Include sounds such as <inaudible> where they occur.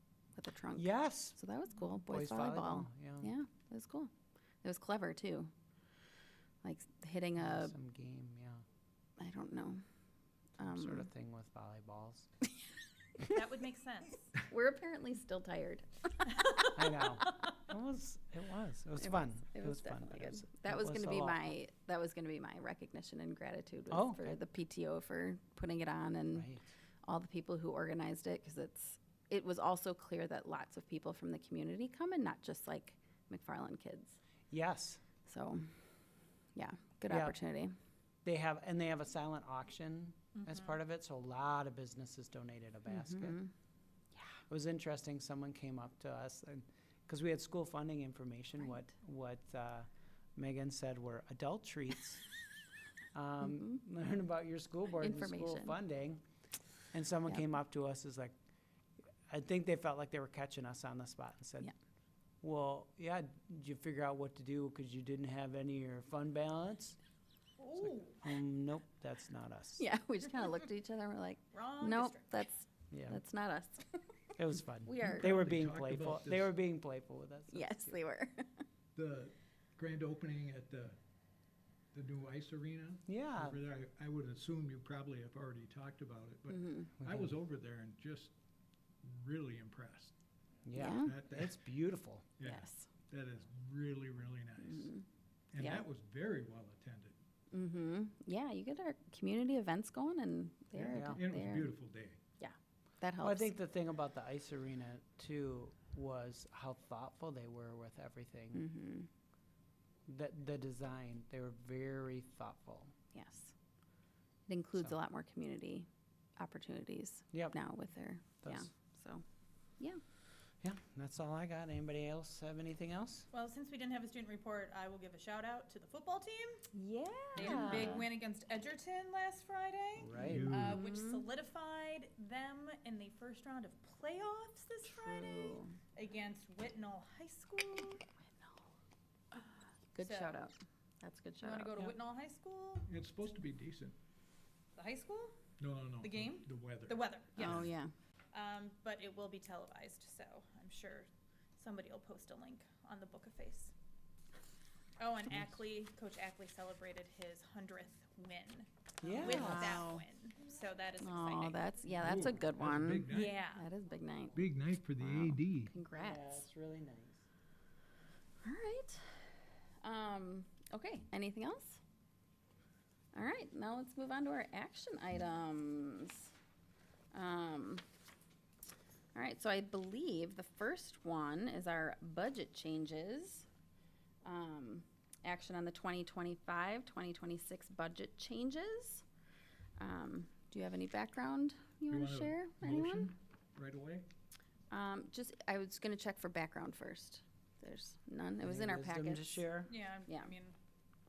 with a trunk. Yes. So that was cool. Boys, volleyball. Yeah. Yeah, it was cool. It was clever too. Like s- hitting a, Some game, yeah. I don't know. Um, Sort of <laughs> thing with <laughs> volleyballs. That would make sense. We're apparently still tired. I know. It was, it was, it was fun. It was fun. definitely but it good. was- it that was going a to be lot. my that was going to be my recognition and gratitude was Oh, for okay. the PTO for putting it on and Right. all the people who organized it because it's it was also clear that lots of people from the community come and not just like McFarland kids. Yes, So, yeah, good Yeah. opportunity. they have, and they have a silent auction Mm-hmm. as part of it, so a lot of businesses donated a basket. Yeah, It was interesting, someone came up to us and, because we had school funding information, what, what uh, Megan said were adult <laughs> treats. Um, Learn about your school board and school Mm-hmm. Information. funding. And someone Yep. came up to us, is like, I think they felt like they were catching us on the spot and said, Yeah. Well, yeah, did you figure out what to do because you didn't have any of your fund balance? Ooh, Um, nope, that's not us. <laughs> Yeah, we just kind of looked at each other and we're like, wrong nope, district. that's Yeah, that's not us. <laughs> it was fun. We are- They were They being talked about playful. They this. were being playful with us. <laughs> yes, they were. the grand opening at the, the new ice arena. Ah. Yeah. Over there, I, I would assume you probably have already talked about it, but Mm-hmm. I was over there and just really impressed. Yeah. That- that- It's beautiful. yeah, Mm-hmm. Yes. Mm-hmm. That is really, really nice. And Yeah. that was very well attended. Mm-hmm. Yeah, you get our community events going, and they're Yeah. And it was a they're- beautiful day. Yeah, that helps. Well, I think the thing about the ice arena too was how thoughtful they were with Mm. everything. Mm-hmm. The, the design, they were very thoughtful. yes, it includes So. a lot more community opportunities. Yep. Now with their That's- yeah, so yeah, Yeah, that's all I got. Anybody else have anything else? Well, since we didn't have a student report, I will give a shout out to the football team. yeah. They had a big win against Edgerton last Friday, Right. You- uh, which solidified them in the first round of playoffs this Friday against Whitnall High School. Good So- shout out. That's a good You shout want to out. go to Yeah. Whitnall High School? It's supposed to be decent. The high school? No, no, no. The game? The weather. The weather. Yes. Oh yeah. Um, but it will be televised, so I'm sure somebody will post a link on the Book of Face. Oh, and Ackley, Coach Ackley celebrated his hundredth win with Yeah. that Wow. win, so that is exciting. Oh, that's yeah, that's Ooh, a good that's one. big night. yeah. That is big night. Big night for the Wow. AD. Congrats. Yeah, it's really nice. All right. Um, okay, anything else? All right, now let's move on to our action items. Um, all right, so I believe the first one is our budget changes. Um, action on the 2025 2026 budget changes. Um, do you have any background you, want to want a share? Anyone? Motion right away? Um, just, I was going to check for background first. There's none. It was Any in our wisdom package. to share? Yeah, Yeah. I mean,